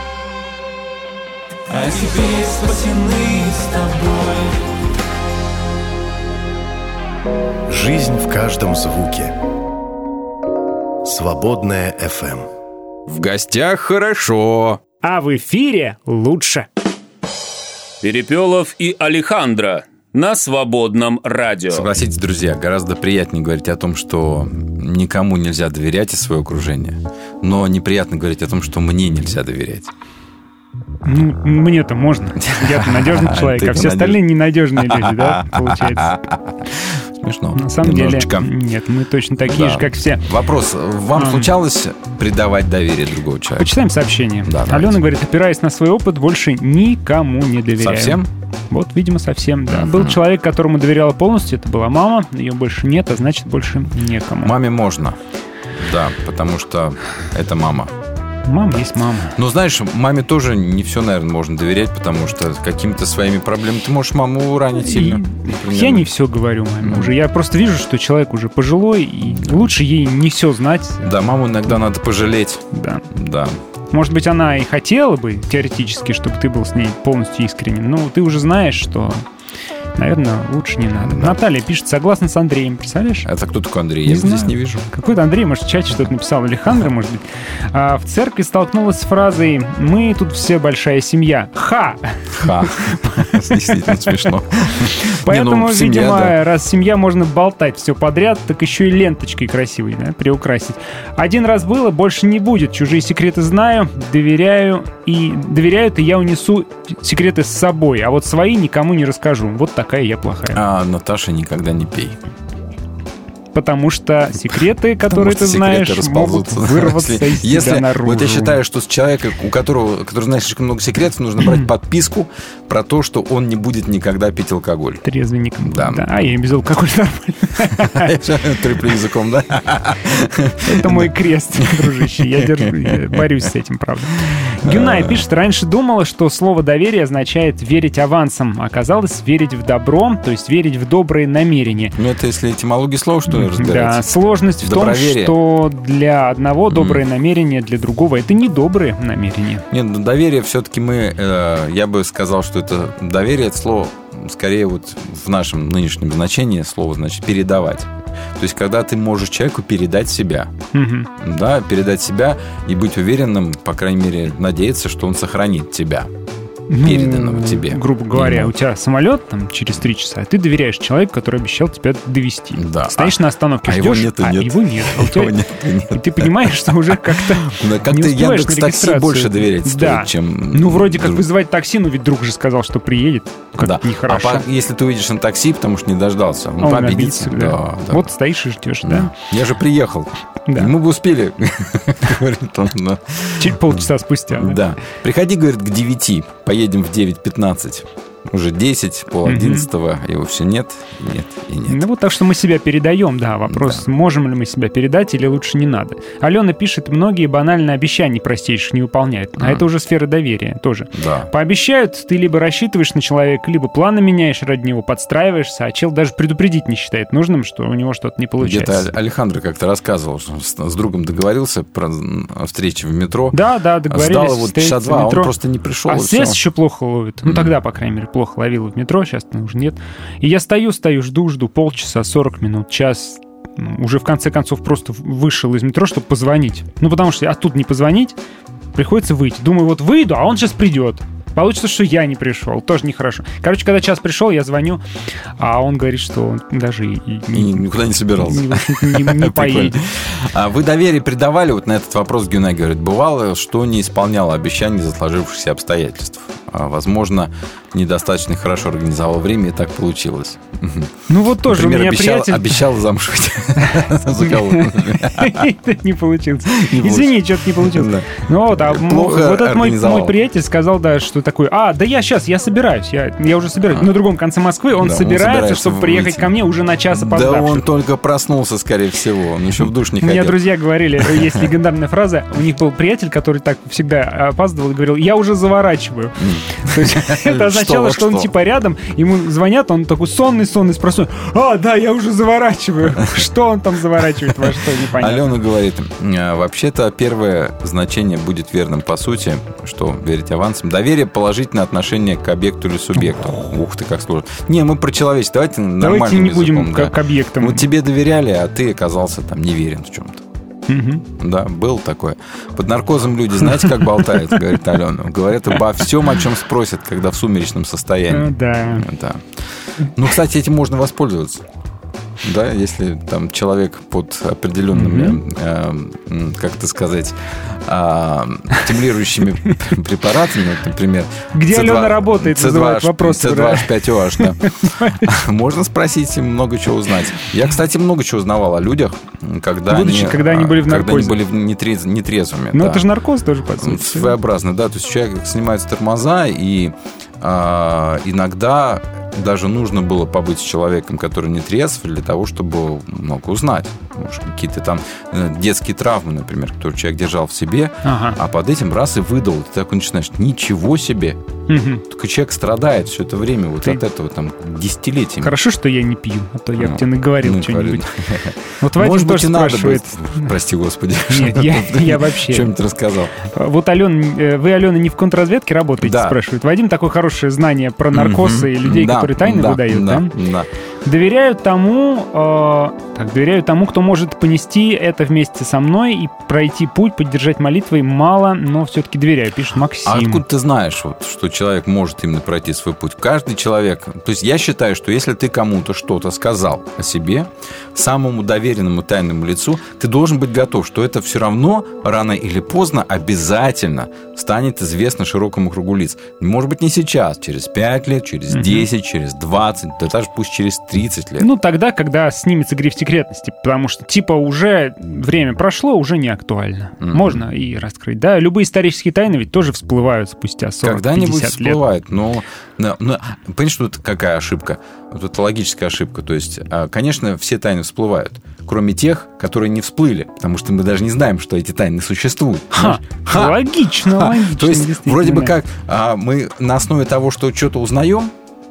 А теперь спасены с тобой Жизнь в каждом звуке. Свободная FM. В гостях хорошо. А в эфире лучше. Перепелов и Алехандро на свободном радио. Согласитесь, друзья, гораздо приятнее говорить о том, что никому нельзя доверять из своего окружения, но неприятно говорить о том, что мне нельзя доверять. Ну, мне-то можно. Я-то надежный человек, а все остальные ненадежные люди, да, получается. Смешно. На самом Немножечко. деле, нет, мы точно такие Да. же, как все. Вопрос. Вам Ам. случалось предавать доверие другого человека? Почитаем сообщение. Да, давайте. Алена говорит, опираясь на свой опыт, больше никому не доверяю. Совсем? Вот, видимо, совсем, да. Был человек, которому доверяла полностью, это была мама, ее больше нет, а значит, больше некому. Маме можно. Да, потому что это мама. Мама есть мама. Но знаешь, маме тоже не все, наверное, можно доверять, потому что какими-то своими проблемами ты можешь маму ранить сильно. например. Я не все говорю маме уже. Я просто вижу, что человек уже пожилой, и лучше ей не все знать. Да, маму иногда надо пожалеть. Да. Да. Может быть, она и хотела бы теоретически, чтобы ты был с ней полностью искренен, но ты уже знаешь, что, наверное, лучше не надо. Наталья пишет, согласна с Андреем, представляешь? Это кто такой Андрей? Не Я его здесь знаю. не вижу. Какой-то Андрей, может, в чате что-то написал, Александр, может быть. А, в церкви столкнулась с фразой «Мы тут все большая семья». Ха! Ха. Действительно смешно. Поэтому, ну, видимо, да. раз семья можно болтать все подряд, так еще и ленточкой красивой, да, приукрасить. Один раз было, больше не будет. Чужие секреты знаю, доверяю и доверяют, и я унесу секреты с собой, а вот свои никому не расскажу. Вот такая я плохая. А, Наташа, никогда не пей. Потому что секреты, которые Потому ты что знаешь, могут вырваться Если- из если, тебя наружу. Вот я считаю, что с человека, у которого, который знает слишком много секретов, нужно брать подписку про то, что он не будет никогда пить алкоголь. Трезвенником. Да. Да, а я без алкоголя нормально. Треплю языком, да? Это мой крест, дружище. Я борюсь с этим, правда. Гюнай пишет, раньше думала, что слово доверие означает верить авансом. Оказалось, верить в добро, то есть верить в добрые намерения. Ну, это если этимология слова, что Да, сложность в том, что для одного добрые намерения, для другого это не добрые намерения. Нет, ну, доверие все-таки мы, э, я бы сказал, что это доверие, это слово скорее вот в нашем нынешнем значении слово значит передавать. То есть, когда ты можешь человеку передать себя, Мгм. да, передать себя и быть уверенным, по крайней мере, надеяться, что он сохранит тебя, Ну, переданного тебе. Грубо говоря, Ему. у тебя самолет там через три часа, а ты доверяешь человеку, который обещал тебя довести. Да. Стоишь А- на остановке, а его ждешь, нет и а нет. его нет. А тебя- Его нет и нет. И ты понимаешь, что уже как-то Да, успеваешь на Яндекс Такси больше доверять стоит, Да. чем... Ну, вроде как друг- вызывать такси, но ведь друг же сказал, что приедет. Как Да. нехорошо. А по- если ты увидишь на такси, потому что не дождался, А он он обидится. обидится, да. Да, да. Вот стоишь и ждешь, да? Я же приехал. Да. Мы бы успели, говорит он. да. Чуть полчаса спустя. да? Да. Приходи, говорит, к 9, поедем в 9.15. Уже 10, пол Мгм. 11, его все нет, нет и нет. Ну вот так что мы себя передаем, да. Вопрос, можем ли мы себя передать или лучше не надо. Алена пишет, многие банальные обещания простейших не выполняют. А Мгм. это уже сфера доверия тоже. Да. Пообещают, ты либо рассчитываешь на человека, либо планы меняешь ради него, подстраиваешься, а чел даже предупредить не считает нужным, что у него что-то не получается. Где-то Александр как-то рассказывал, что с, с другом договорился про встречу в метро. Да, да, договорились. Ждал его часа два, а он просто не пришел. А связь еще плохо ловит. Ну, тогда, по крайней мере, плохо ловила в метро, сейчас уже нет. И я стою, стою, жду, жду полчаса, 40 минут, час. Уже в конце концов просто вышел из метро, чтобы позвонить. Ну, потому что оттуда не позвонить, приходится выйти. Думаю, вот выйду, а он сейчас придет. Получится, что я не пришел. Тоже нехорошо. Короче, когда час пришел, я звоню, а он говорит, что он даже и, и И никуда не собирался. не, не- не поедет. А вы доверие придавали? Вот на этот вопрос Гюнай говорит, бывало, что не исполнял обещаний за сложившихся обстоятельств. А, возможно, недостаточно хорошо организовал время, и так получилось. Ну вот тоже Например, у меня обещал, приятель... обещал замуж выйти за кого-то. Это не получилось. Извини, что-то не получилось. Да. Ну вот, а Плохо вот этот мой, приятель сказал, да, что такое, а, да я сейчас, я собираюсь, я, уже собираюсь. На другом конце Москвы он Да, собирается, чтобы приехать ко мне уже на час Да опоздавший. он только проснулся, скорее всего. Он еще в душ не ходил. друзья говорили, есть легендарная фраза, у них был приятель, который так всегда опаздывал и говорил, я уже заворачиваю. То есть это означало, Что, что он типа рядом, ему звонят, он такой сонный-сонный, спросил, а, да, я уже заворачиваю. Что он там заворачивает, во что, непонятно. Алена говорит, «А, вообще-то первое значение будет верным по сути, что верить авансом. Доверие – положительное отношение к объекту или субъекту. Ух ты, как сложно. Не, мы про человечество. Давайте нормальным Давайте не будем языком, к, да. к объектам. Вот тебе доверяли, а ты оказался там неверен в чем-то. Мгм. Да, был такое. Под наркозом люди, знаете, как болтают, говорит Алена. Говорят обо всем, о чем спросят, когда в сумеречном состоянии. Ну да. Да. Ну, кстати, этим можно воспользоваться. Да, если там человек под определенными, э, м, как это сказать, а, стимулирующими препаратами, например, Где C2 Алена работает, вызывают C2H, вопросы, да. C2H5OH, да. Можно спросить и много чего узнать. Я, кстати, много чего узнавал о людях, когда Будучи, они, когда они были в когда они наркозе. были нетрез- нетрезвыми. Ну да. это же наркоз тоже, по сути. Своеобразно, да. То есть человек снимается тормоза, и а, иногда даже нужно было побыть с человеком, который не трезв, для того, чтобы много узнать. Может, какие-то там э, детские травмы, например, которые человек держал в себе, Ага. а под этим раз и выдал. Ты такой начинаешь, ничего себе. Мгм. Только человек страдает все это время вот Ты- от этого там десятилетиями. Хорошо, что я не пью, а то я бы Ну, тебе наговорил ну, что-нибудь. Вот Вадим Может быть, и надо будет. Прости, Господи. Нет, я, я вообще. Что-нибудь рассказал. Вот, Ален, э, вы, Алена, не в контрразведке работаете, Да. спрашивает. Вадим такое хорошее знание про наркосы Мгм. и людей, Да, которые тайны да, выдают, да? Да. Доверяю тому, э, так, доверяю тому, кто может понести это вместе со мной и пройти путь, поддержать молитвой. Мало, но все-таки доверяю, пишет Максим. А откуда ты знаешь, вот, что человек может именно пройти свой путь? Каждый человек. То есть я считаю, что если ты кому-то что-то сказал о себе, самому доверенному тайному лицу, ты должен быть готов, что это все равно рано или поздно обязательно станет известно широкому кругу лиц. Может быть, не сейчас, через 5 лет, через 10, через 20, да даже пусть через 30 лет. Ну, тогда, когда снимется гриф секретности, потому что, типа, уже время прошло, уже не актуально. Можно и раскрыть. Да, любые исторические тайны ведь тоже всплывают спустя 40-50 Когда-нибудь лет. всплывает, но, но, но понимаешь, это какая ошибка? Вот это логическая ошибка. То есть, а, конечно, все тайны всплывают, кроме тех, которые не всплыли, потому что мы даже не знаем, что эти тайны существуют. Ха, Ха! логично, Ха! логично, То есть, вроде бы как а, мы на основе того, что что-то узнаем,